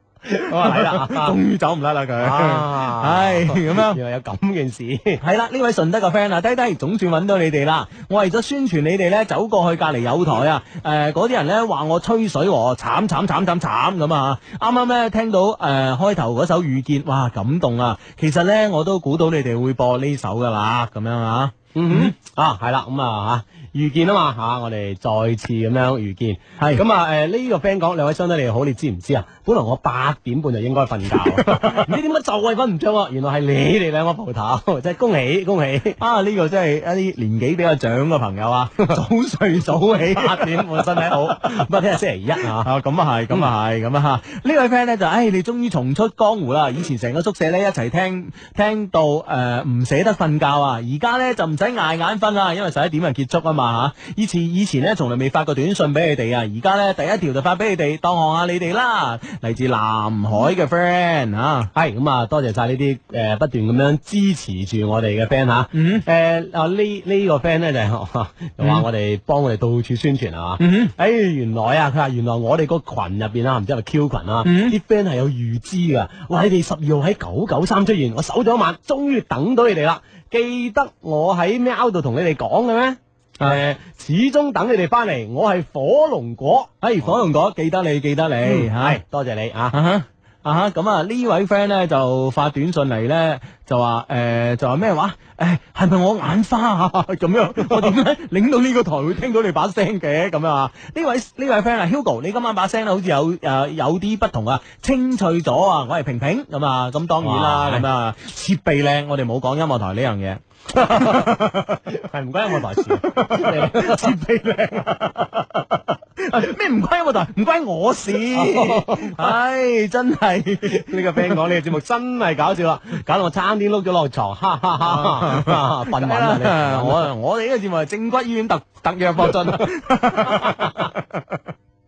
好啊，係啦，終於走唔甩啦佢，啊 唉咁樣。原來有咁件事。系啦，呢位順德嘅 friend 啊，低低總算揾到你哋啦！我為咗宣傳你哋咧，走過去隔離有台啊，誒嗰啲人咧話我吹水喎，慘慘慘慘慘咁啊！啱啱咧聽到誒、呃、開頭嗰首遇見，哇感動啊！其實咧我都估到你哋會播呢首噶啦，咁樣啊。嗯哼，啊系啦，咁啊吓遇見啊嘛吓，我哋再次咁樣遇見，系咁啊诶呢個 friend 講兩位相弟你好，你知唔知啊？本來我八點半就應該瞓 覺，唔知點解就係瞓唔着啊！原來係你哋兩個蒲頭， 真係恭喜恭喜！啊！呢、個真係一啲年紀比較長嘅朋友 啊，早睡早起，八點半身體好，不過聽日星 期一啊。啊，咁啊係，咁啊係，咁啊吓，呢位 friend 咧就，唉，你終於重出江湖啦！以前成個宿舍咧一齊聽聽到诶呃唔捨得瞓覺啊，而家咧就唔使捱眼瞓啦，因為十一點就結束啊嘛吓。以前以前咧從來未發過短信俾你哋啊，而家咧第一條就發俾你哋，當行下你哋啦。嚟自南海嘅 friend 啊，係咁啊，多謝晒呢啲呃誒不斷咁樣支持住我哋嘅 friend 嚇。嗯誒啊呢呢個 friend 咧就係 就話我哋幫我哋到處宣傳啊。嗯誒原來啊，佢話原來我哋個群入邊啊，唔知係咪 Q 群啊，嗯啲 friend 係有預知㗎。話你哋十二號喺九九三出現，我守咗一晚，終於等到你哋啦。記得我喺喵度同你哋講嘅咩？誒、啊始終等你哋翻嚟，我係火龍果，唉，哎火龍果記得你，記得你，嗯係係多謝你啊！啊哈啊哈，咁啊呢位 friend 咧就發短信嚟咧，就話誒、呃就話咩話？誒係咪我眼花啊？ 咁樣我點解領到呢 個台會聽到你把聲嘅咁樣啊？呢位呢位 friend 啊，Hugo，你今晚把聲好似有誒、呃有啲不同啊，清脆咗啊！我係平平咁啊，咁當然哇啦，咁啊設備靚，我哋冇講音樂台呢樣嘢。 係唔該音樂台事啊。設備靚啊！咩唔關我台，唔關我事。唉，真係呢個 friend 講呢個節目真係搞笑啦，搞到我差啲碌咗落床，哈哈哈哈！笨笨啊你，我我我哋呢個節目係正骨醫院特特約博進，